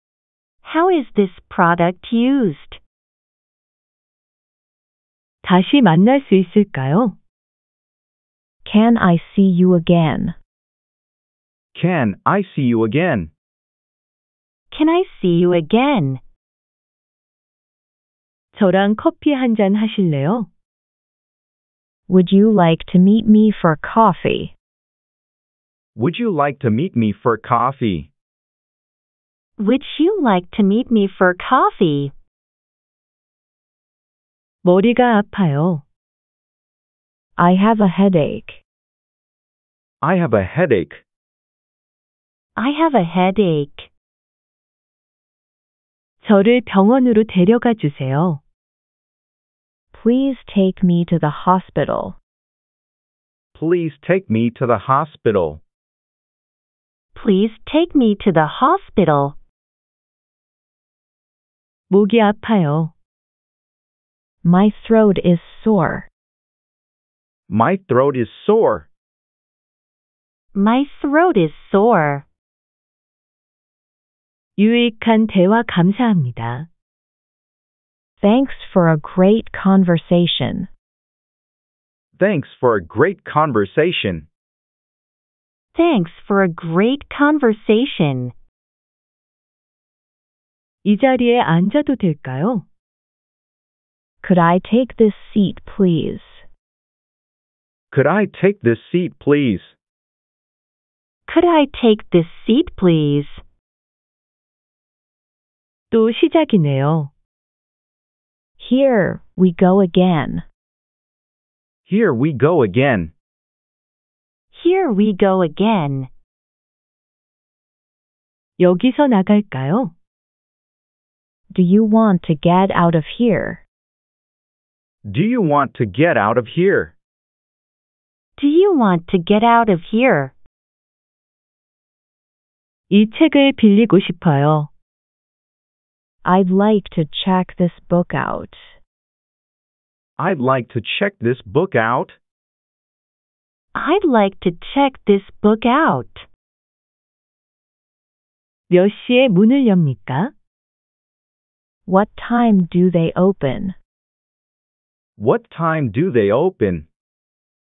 How is this product used? 다시 만날 수 있을까요? Can I see you again? Can I see you again? Can I see you again? 저랑 커피 한 잔 하실래요? Would you like to meet me for coffee? Would you like to meet me for coffee? Would you like to meet me for coffee? 머리가 아파요. I have a headache. I have a headache. I have a headache. 저를 병원으로 데려가 주세요. Please take me to the hospital. Please take me to the hospital. Please take me to the hospital. 목이 아파요. My throat is sore. My throat is sore. My throat is sore. 유익한 대화 감사합니다. Thanks for a great conversation. Thanks for a great conversation. Thanks for a great conversation. 이 자리에 앉아도 될까요? Could I take this seat, please? Could I take this seat, please? Could I take this seat, please? 또 시작이네요. Here we go again. Here we go again. Here we go again. 여기서 나갈까요? Do you want to get out of here? Do you want to get out of here? Do you want to get out of here? 이 책을 빌리고 싶어요. I'd like to check this book out. I'd like to check this book out. I'd like to check this book out. 몇 시에 문을 엽니까? What time do they open? What time do they open?